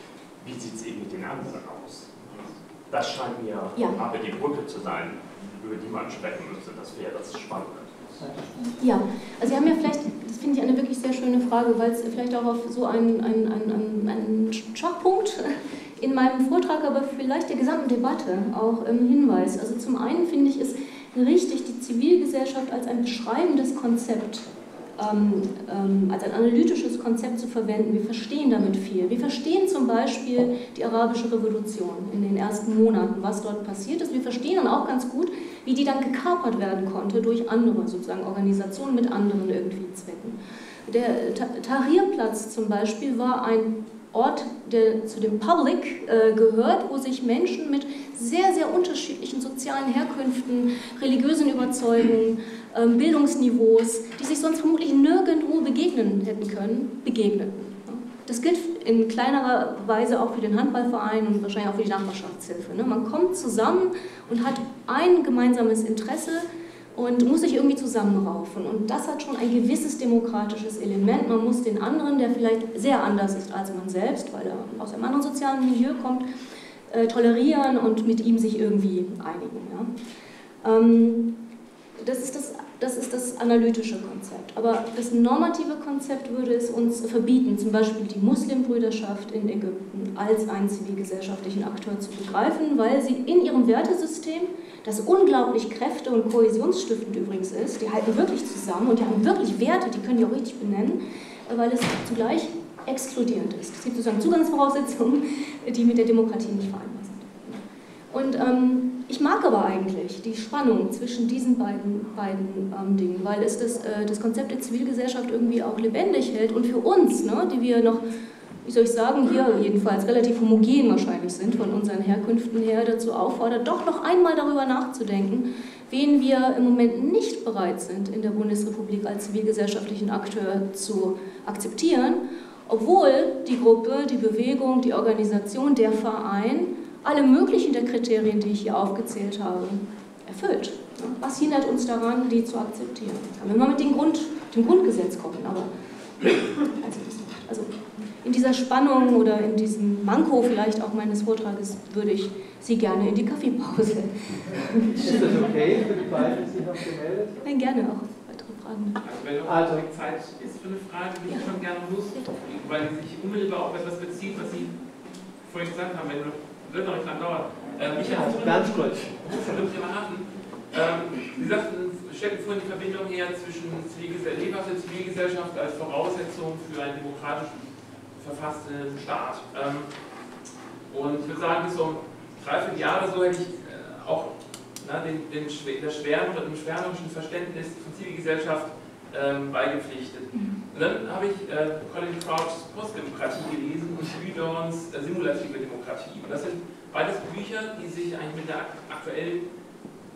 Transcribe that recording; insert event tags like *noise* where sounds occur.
wie sieht es eben mit den anderen aus? Das scheint mir ja. aber die Brücke zu sein, über die man sprechen müsste. Das wäre das Spannende. Ja, also Sie haben ja vielleicht, das finde ich eine wirklich sehr schöne Frage, weil es vielleicht auch auf so einen, einen, einen, einen Schockpunkt in meinem Vortrag, aber vielleicht der gesamten Debatte auch ähm, hinweist. Also zum einen finde ich es richtig, die Zivilgesellschaft als ein beschreibendes Konzept als ein analytisches Konzept zu verwenden. Wir verstehen damit viel. Wir verstehen zum Beispiel die arabische Revolution in den ersten Monaten, was dort passiert ist. Wir verstehen dann auch ganz gut, wie die dann gekapert werden konnte durch andere sozusagen Organisationen mit anderen irgendwie Zwecken. Der Tahrirplatz zum Beispiel war ein Ort, der zu dem Public äh, gehört, wo sich Menschen mit sehr, sehr unterschiedlichen sozialen Herkünften, religiösen Überzeugungen, äh, Bildungsniveaus, die sich sonst vermutlich nirgendwo begegnen hätten können, begegneten. Das gilt in kleinerer Weise auch für den Handballverein und wahrscheinlich auch für die Nachbarschaftshilfe. Ne? Man kommt zusammen und hat ein gemeinsames Interesse und muss sich irgendwie zusammenraufen. Und das hat schon ein gewisses demokratisches Element. Man muss den anderen, der vielleicht sehr anders ist als man selbst, weil er aus einem anderen sozialen Milieu kommt, äh, tolerieren und mit ihm sich irgendwie einigen. Ja? Ähm, das ist das das ist das analytische Konzept. Aber das normative Konzept würde es uns verbieten, zum Beispiel die Muslimbrüderschaft in Ägypten als einen zivilgesellschaftlichen Akteur zu begreifen, weil sie in ihrem Wertesystem, das unglaublich kräfte- und kohäsionsstiftend übrigens ist, die halten wirklich zusammen und die haben wirklich Werte, die können die auch richtig benennen, weil es zugleich exkludierend ist. Es gibt sozusagen Zugangsvoraussetzungen, die mit der Demokratie nicht vereinbar sind. Und ähm, ich mag aber eigentlich die Spannung zwischen diesen beiden, beiden ähm, Dingen, weil es das, äh, das Konzept der Zivilgesellschaft irgendwie auch lebendig hält und für uns, ne, die wir noch, wie soll ich sagen, hier jedenfalls relativ homogen wahrscheinlich sind von unseren Herkünften her, dazu auffordert, doch noch einmal darüber nachzudenken, wen wir im Moment nicht bereit sind, in der Bundesrepublik als zivilgesellschaftlichen Akteur zu akzeptieren, obwohl die Gruppe, die Bewegung, die Organisation, der Verein alle möglichen der Kriterien, die ich hier aufgezählt habe, erfüllt. Was hindert uns daran, die zu akzeptieren? Wenn wir mal mit dem, Grund, dem Grundgesetz kommen, aber *clears throat* also, also in dieser Spannung oder in diesem Manko vielleicht auch meines Vortrages würde ich Sie gerne in die Kaffeepause. Ist das okay für die beiden, die sich noch gemeldet haben? Nein, gerne auch. Weitere Fragen. Also wenn noch Also. Zeit ist für eine Frage, die ich schon gerne muss, weil sie sich unmittelbar auf etwas bezieht, was Sie vorhin gesagt haben, wenn wird noch nicht lang dauern. Äh, Michael Also ganz kurz. Ähm, Sie sagten, stellten vorhin die Verbindung her zwischen Zivilgesellschaft, lebhafte Zivilgesellschaft als Voraussetzung für einen demokratisch verfassten Staat. Ähm, und ich würde sagen, bis so dreiviertel Jahre so hätte ich äh, auch na, den, den, der schweren oder dem schwärmerischen Verständnis von Zivilgesellschaft ähm, beigepflichtet. Und dann habe ich äh, Colin Crouchs Postdemokratie gelesen und Büdorns äh, Simulative Demokratie. Und das sind beides Bücher, die sich eigentlich mit der aktuellen,